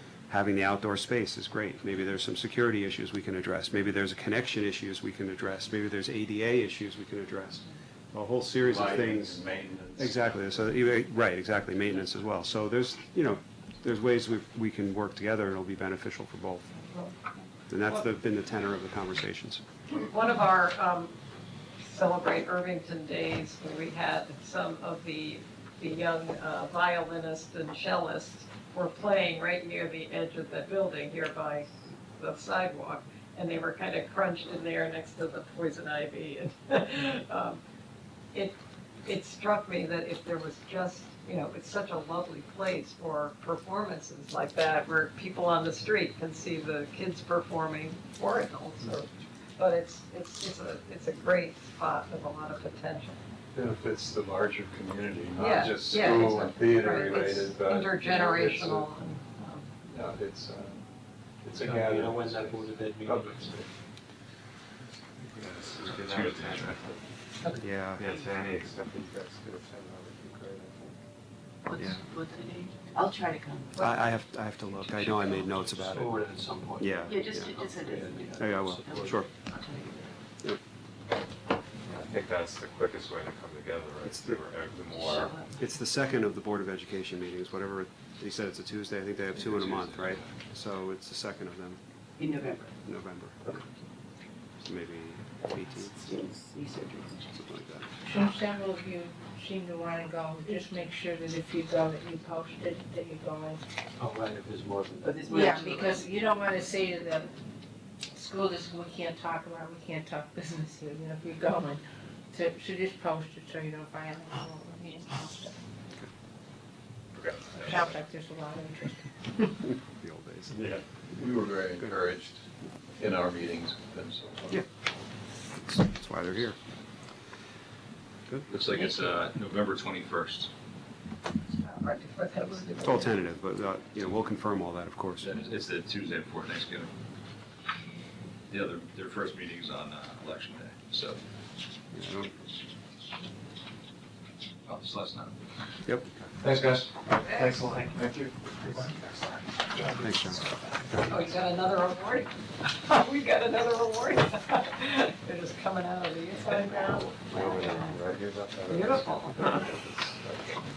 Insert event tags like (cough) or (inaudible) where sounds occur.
Having the outdoor space is great. Maybe there's some security issues we can address. Maybe there's connection issues we can address. Maybe there's ADA issues we can address. A whole series of Lighting, things. Maintenance. Exactly, so, you- right, exactly, maintenance as well. So there's, you know, there's ways we, we can work together, and it'll be beneficial for both. And that's the- been the tenor of the conversations. One of our um, Celebrate Irvington days, where we had some of the, the young uh, violinists and cellists were playing right near the edge of the building here by the sidewalk, and they were kind of crunched in there next to the poison ivy. (laughs) and, um, It, it struck me that if there was just, you know, it's such a lovely place for performances like that, where people on the street can see the kids performing, or adults, or but it's, it's, it's a, it's a great spot with a lot of potential. Benefits the larger community, Yeah, not just yeah, school and exactly. theater Right, it's related, but. you know, it's a- Intergenerational. and, um, No, it's, uh, it's a So, gathering. You know, when's that Board of Ed meeting? Public space. Yeah. Yeah, to any extent that you guys could attend, that would be great, I think. Yeah. What's, what's the date? I'll try to come. I, I have, I have to look, I know I made notes about it. Forward it at some point. Yeah. Yeah, just, yeah. just a date. Oh, Yeah, I will, sure. I'll try to. I think that's the quickest way to come together, right? It's the- The Show more, up. It's the second of the Board of Education meetings, whatever, they said it's a Tuesday, I think they have two in a month, right? So it's the second of them, In November. November. So Maybe eighteenth, Knee surgery. something like that. Since several of you seem to want to go, just make sure that if you go, that you post it, that you're going. Oh, right, if there's more than that. But this Yeah, morning- because you don't want to say to them, school district, we can't talk about, we can't talk (laughs) business here, you know, if you're going. So, so just post it so you don't violate all the meetings and stuff. Okay. Sounds like there's a lot of interest. the old days. Yeah, we were very encouraged in our meetings with them so far. Yeah. That's why they're here. Looks like it's uh, November 21st. right before Thanksgiving. It's all tentative, but, uh, you know, we'll confirm all that, of course. So It's the Tuesday before Thanksgiving. The other, their first meeting's on uh, Election Day, so, You know? oh, it's last night. Yep, Thanks, guys. Thanks a lot. Thank you. thanks, John. Oh, you got another award? (laughs) We got another award. (laughs) They're just coming out of the inside now. Right here, that- that- Beautiful.